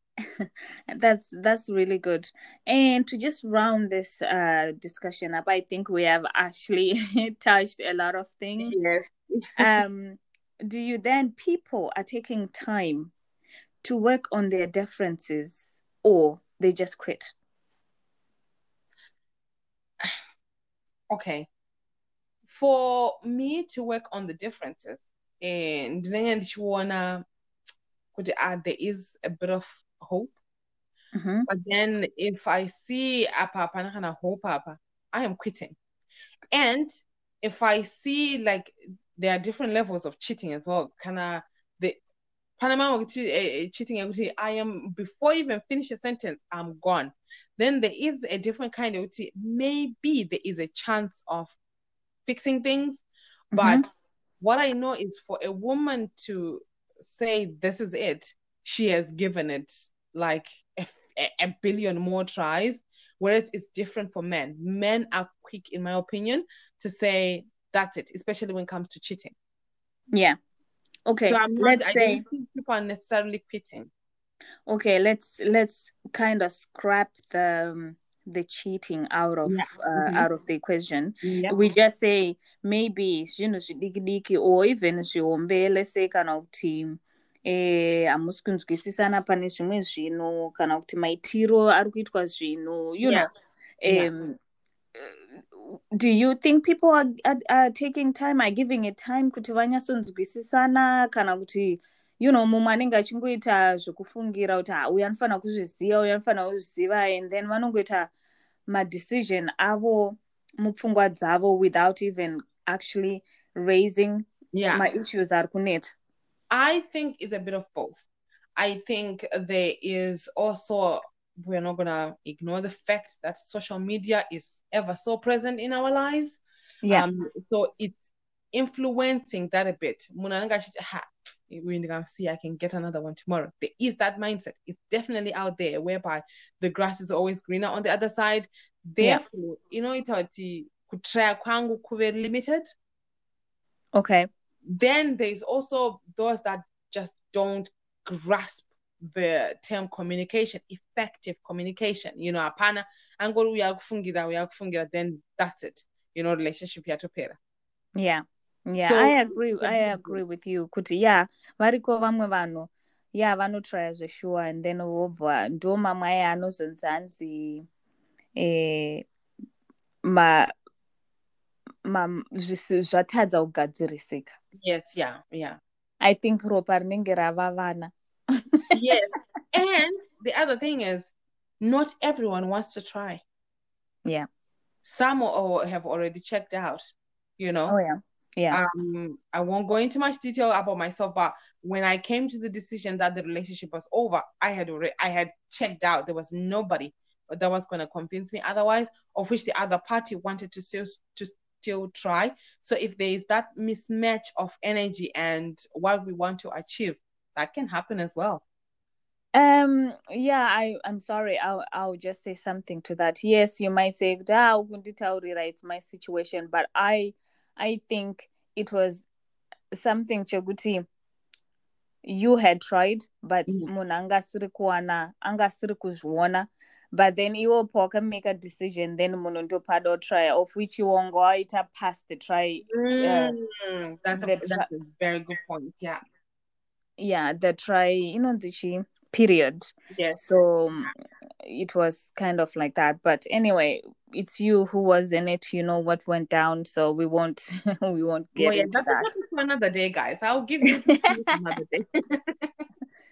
that's that's really good and to just round this uh discussion up i think we have actually touched a lot of things Yes. um do you then people are taking time to work on their differences or they just quit Okay. For me to work on the differences, ndinenge ndichiona kuti ah, there is a bit of hope. Mhm. But then if I see apa hapana kana hope apa, I am quitting. And if I see like there are different levels of cheating as well, kana the Panama eh, eh, cheating I am before you even finish a sentence, I'm gone. Then there is a different kind of maybe there is a chance of fixing things, but what I know is for a woman to say this is it, she has given it like a, a billion more tries. Whereas it's different for men. Men are quick, in my opinion, to say that's it, especially when it comes to cheating. yeah okay So I'm not, let's I say people are necessarily quitting. okay let's let's kind of scrap the um, the cheating out of Yeah. uh, Mhm. out of the equation Yeah. we just say maybe zvinhu zvidiki or even zvihombe let's say kana kuti eh hamusi kunzwisisana pane zvimwe zvinhu kana kuti maitiro ari kuitwa zvinhu you Yeah. know um, do you think people are, are, are taking time are giving it time kuti vanyatsonzwisisana kana kuti you know mumwe anenge achingoita zvekufungira kuti ha uyu anofanira kuzviziva uyu anofanira kuzviziva and then vanongoita madecision avo mupfungwa dzavo without even actually raising yeah my issues kunetsa I think it's a bit of both. I think there is also, we're not going to ignore the fact that social media is ever so present in our lives. yeah Um, so it's influencing that a bit. Munanga chithi, "Ha, when I see I can get another one tomorrow. There is that mindset. It's definitely out there whereby the grass is always greener on the other side. Yeah. Therefore, you know, it's kutraya kwangu kuve limited. okay then there's also those that just don't grasp the term communication effective communication you know apana angori uyakufungira uyakufungira then that's it you know relationship yatopera yeah yeah So- i agree i agree with you kuti yeah variko vamwe vanhu yeah vanotraya zveshuwa and then wobva ndo mamwe aya anozonzi hanzi eh, ma zvatadza kugadzirisika yes yeah yeah. I think ropa rinenge rava vana. Yes and the other thing is not everyone wants to try. Yeah. some or have already checked out you know? Oh yeah yeah um i won't go into much detail about myself but when i came to the decision that the relationship was over i had already i had checked out there was nobody that was going to convince me otherwise of which the other party wanted to still to still try so if there is that mismatch of energy and what we want to achieve that can happen as well Um. Yeah. I. I'm sorry. I'll. I'll just say something to that. Yes, you might say, "Da, ukunditaurira, it's my situation," but I. I think it was something chekuti you had tried, but Mm. munhu angasiri kuwana, angasiri kuzviona. But then iwo poka make a decision, then munhu ndopada try, of which you won't go out past the try. Yeah. Mm, that's, a, That's a very good point yeah Yeah, the try. You know, the period. yes. So um, it was kind of like that. But anyway it's you who was in it. You know what went down. So we won't we won't Oh, get yeah, into that's that. topic for another day guys. I'll give you another day.